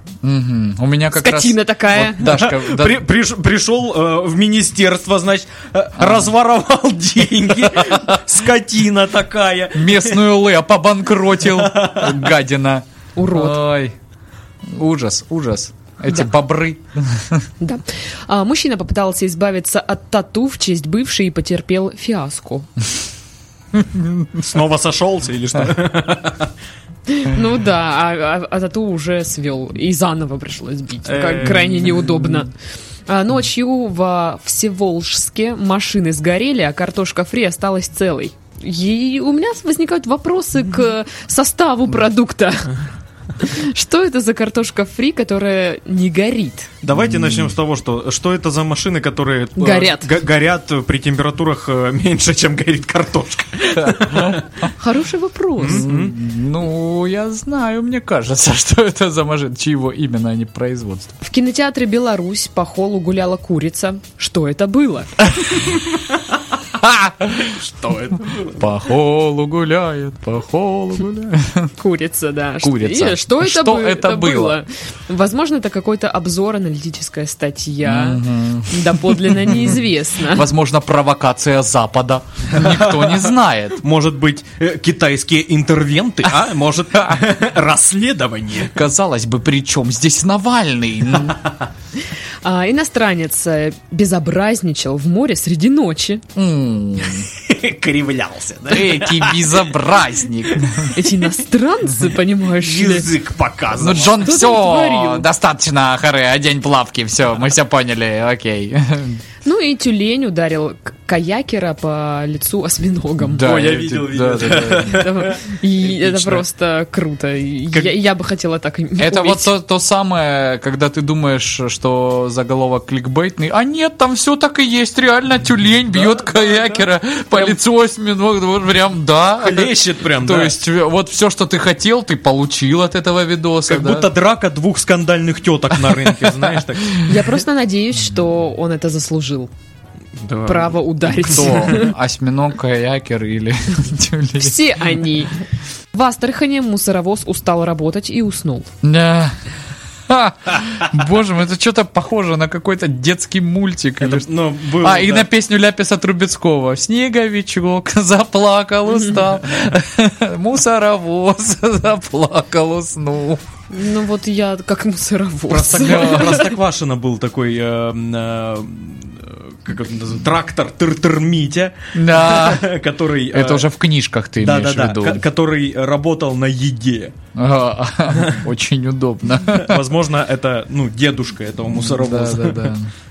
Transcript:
Мгм. У меня как раз... Скотина такая. Вот Дашка, да, При- приш- пришел э, в министерство, значит, э, А. разворовал деньги. Скотина такая. местную лэ побанкротил. Гадина. Урод. Ой. Ужас, ужас. Эти бобры. Да. А, мужчина попытался избавиться от тату в честь бывшей и потерпел фиаско. Снова сошелся или что? Ну да, а, а- а тату уже свел. И заново пришлось бить. Как Э, Эм. крайне неудобно. А, Ночью во Всеволжске машины сгорели, а картошка фри осталась целой. И у меня возникают вопросы к составу продукта. Что это за картошка фри, которая не горит? Давайте начнем с того, что что это за машины, которые э, Горят. г- горят э, при температурах э, меньше, чем горит картошка. Хороший вопрос. Ну, я знаю, мне кажется, что это за машина, чьего именно они производство. В кинотеатре «Беларусь» по холлу гуляла курица. Что это было? Что это? По холу гуляет, по холу гуляет. Курица, да. Что- Курица. и что это, Что бы- это было? Возможно, это какой-то обзор, аналитическая статья. Доподлинно неизвестно. Возможно, провокация Запада. Никто не знает. Может быть, э, китайские интервенты, а? Может, расследование? Казалось бы, при чем здесь Навальный? Ну, А, иностранец э, безобразничал в море среди ночи. м, Кривлялся, да? Эти безобразник. Эти иностранцы, понимаешь ли? Ну, показывал. Джон, Кто там все, творил? достаточно, хоры, одень плавки, все, мы все поняли, окей. Ну и тюлень ударил к- каякера по лицу осьминогом. Да, Ой, я эти- видел, да, видел. да, да. Это- И это Отлично. просто круто. И Как- Я я бы хотела так и Это вот уметь. то, то самое, когда ты думаешь, что заголовок кликбейтный, а нет, там все так и есть, реально тюлень бьет каякера по лицу осьминог, вот прям да. Лещет прям, То да. есть э, вот все, что ты хотел, ты получил от этого видоса. Как да. будто драка двух скандальных теток на рынке, знаешь, так. Я просто надеюсь, что он это заслужил. Право ударить. Кто? Осьминог, каякер или тюлень? Все они. В Астрахани мусоровоз устал работать и уснул. Да. Ха. Боже мой, это что-то похоже на какой-то детский мультик. или Это, что. ну, было, А, и да. на песню Ляписа Трубецкого. Снеговичок заплакал, устал. Мусоровоз заплакал, уснул. Ну вот я как мусоровоз. Простоква- Простоквашино был такой, э, м, э, как это называется, трактор тыр Митя, Да. который... э, Это уже в книжках ты да, имеешь да, в да, виду. ко- который работал на еде. Ага. Очень удобно. Возможно, это ну дедушка этого Да, мусоровоза. да, да.